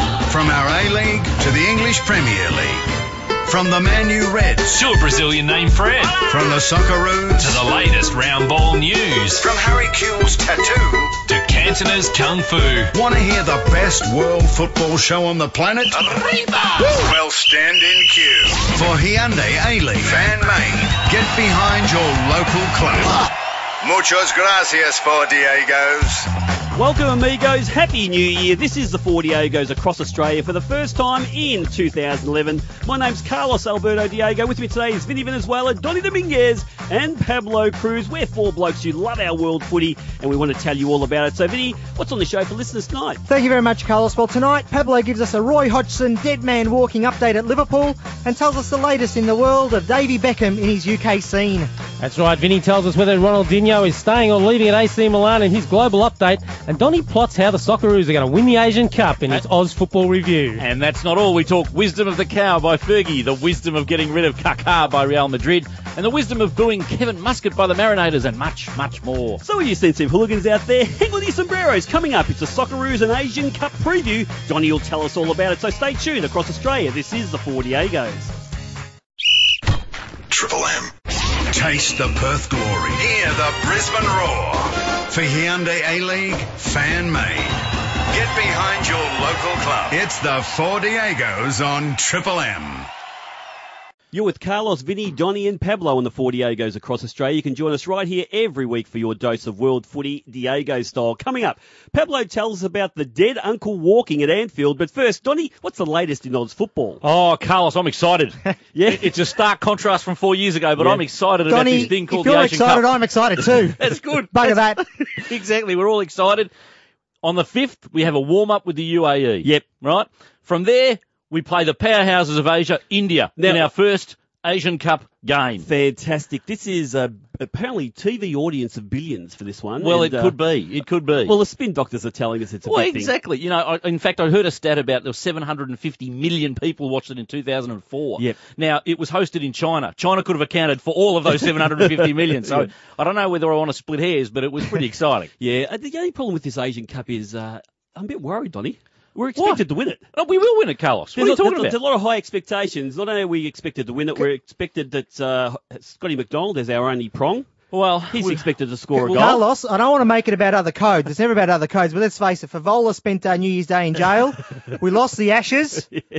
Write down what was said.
From our A League to the English Premier League. From the Manu Reds. To a Brazilian named Fred. From the Socceroos. To the latest round ball news. From Harry Kewell's tattoo. To Cantona's Kung Fu. Want to hear the best world football show on the planet? Arriba! Well, stand in queue. For Hyundai A League. Fan made. Get behind your local club. Muchas gracias for Diego's. Welcome, amigos. Happy New Year. This is the Four Diegos across Australia for the first time in 2011. My name's Carlos Alberto Diego. With me today is Vinny Venezuela, Donny Dominguez, and Pablo Cruz. We're four blokes who love our world footy, and we want to tell you all about it. So, Vinny, what's on the show for listeners tonight? Thank you very much, Carlos. Well, tonight, Pablo gives us a Roy Hodgson dead man walking update at Liverpool and tells us the latest in the world of Davy Beckham in his UK scene. That's right. Vinny tells us whether Ronaldinho is staying or leaving at AC Milan in his global update, and Donny plots how the Socceroos are going to win the Asian Cup in his Oz Football Review. And that's not all. We talk Wisdom of the Cow by Fergie, the wisdom of getting rid of Kaká by Real Madrid, and the wisdom of booing Kevin Muscat by the Marinators, and much, much more. So, all you sensitive hooligans out there, hang on to your sombreros. Coming up, it's the Socceroos and Asian Cup preview. Donny will tell us all about it. So, stay tuned across Australia. This is the Four Diegos. Triple M. Taste the Perth glory. Hear the Brisbane roar. For Hyundai A League, fan made. Get behind your local club. It's the Four Diegos on Triple M. You're with Carlos, Vinny, Donny, and Pablo on the Four Diegos across Australia. You can join us right here every week for your dose of world footy, Diego style. Coming up, Pablo tells us about the dead uncle walking at Anfield. But first, Donny, what's the latest in Oz football? Oh, Carlos, I'm excited. Yeah. It- It's a stark contrast from four years ago, but Yeah. I'm excited about Donny, this thing if called you're the Asian excited, Cup. I'm excited too. That's good. Bugger That's- that. exactly. We're all excited. On the 5th, we have a warm up with the UAE. Yep. Right? From there, we play the powerhouses of Asia, India, in Now- our first Asian Cup game. Fantastic. This is uh, apparently TV audience of billions for this one. Well, and, it uh, could be. It could be. Well, the spin doctors are telling us it's a Well, big exactly. You know, I, in fact, I heard a stat about there were 750 million people watched it in 2004. Yep. Now, it was hosted in China. China could have accounted for all of those 750 million. So I don't know whether I want to split hairs, but it was pretty exciting. thing. Yeah. uh, The only problem with this Asian Cup is uh, I'm a bit worried, Donny. We're Why? expected to win it. Oh, we will win it, Carlos. What are you There's a- talking there's, about? a lot of high expectations. Not only are we expected to win it, we're expected that uh, Scotty McDonald is our only prong. Well, He's we- expected to score a goal. Carlos, I don't want to make it about other codes. It's never about other codes, but let's face it. Favola spent uh, New Year's Day in jail. we lost the Ashes.